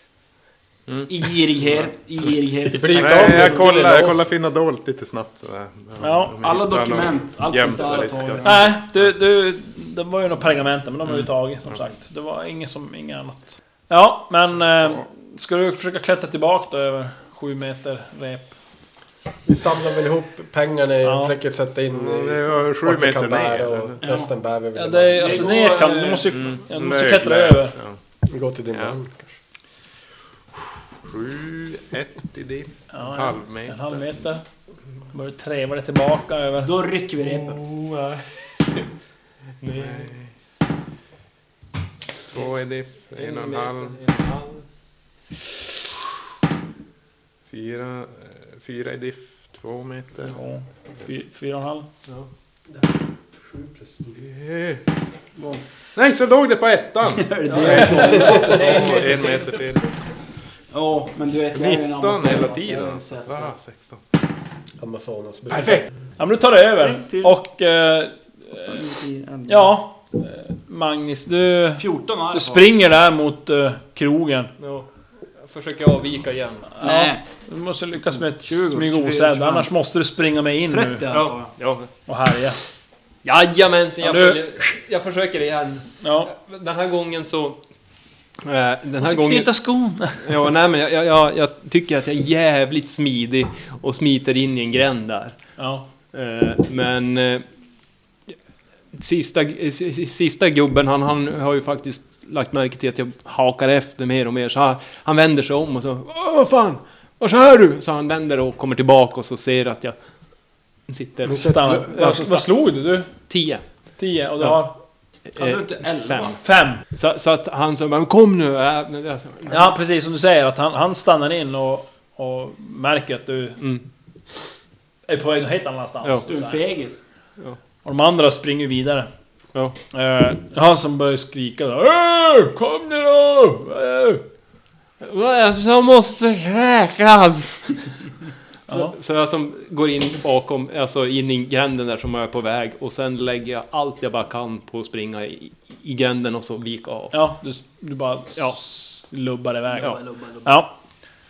I girighet, i girighet. i Blir av stack. Nej, med jag så kollar, blir jag det kollar loss. fina dolt lite snabbt. sådär. Ja, de Alla hittar nog dokument, allt sånt jämt där risk, tar vi. alltså. Nej, du, du, det var ju några pergamenten, men de har ju tagit som sagt. Det var inget som, inget annat. Ja, men... Eh, ska du försöka klättra tillbaka då över sju meter rep? Vi samlar väl ihop pengarna i Ja. försöker sätta in Mm, i Det var sju vart det meter kan bära ner. och resten bär vi Ja, väl. det är, alltså går, ner kan du, eh, måste ju, Mm. ja, du måste Nöjd, klättra nöjd. över. Ja. Vi går till din Ja. man. Sju, ett i diff. Ja, ja. Halv En meter. halv meter. Börjar treva dig tillbaka över. Då rycker vi repet. Två i diff. En och en halv. Fyra, eh, fyra i diff. Två meter. Ja, fy- Fyra och en halv. Eh. Nej, så låg det på ettan! Åh, en meter till. Ja, men du vet... jag är en 19 ambassad, hela alltså, jag har tiden. inte sett det. Va, 16. Amazonas Perfekt! Ja, men du tar dig över. Och... Eh, ja... eh, Magnus, du... 14 är Du det springer där mot eh, krogen. Ja. Jag försöker avvika igen. på. Nej, Du måste lyckas med ett 20, smyg 20, osedd, 25. annars måste du springa med in 30 nu är det på. Ja, och härja. Jajamensan, jag, Ja, du- följer, jag försöker igen. Ja. Den här gången så... eh, Den här gången... Knyta skon! Ja, nej, men jag, jag- jag, jag tycker att jag är jävligt smidig och smiter in i en gränd där. Ja. Eh, Men... eh, Sista, eh, sista gubben, han, han har ju faktiskt lagt märke till att jag hakar efter mer och mer. Så han, han vänder sig om och så... "Åh, Vad fan! Vad kör du? Så han vänder och kommer tillbaka och så ser att jag... Sitter... Stanna. Vad, vad slog du? du? Tio. 10 och du Alltså, Ja. har Har du inte elva? fem. 5. Så, så att han sa men kom nu! äh, men alltså, Ja, precis som du säger, att han, han stannar in och, och märker att du Mm. är på väg någon helt annanstans. Ja. så Du är att en säga. fegis. Och de andra springer vidare. Ja. Eh, han som börjar skrika då. "Åh, Kom nu då! Äh!" Åh!" "Vad, Jag måste kräkas! Ja. Så, så jag som går in bakom, alltså in i gränden där som jag är på väg och sen lägger jag allt jag bara kan på att springa i, i gränden och så vika av. Ja, du, du bara Ja. lubbar iväg. Ja. Lubba, lubba. Ja.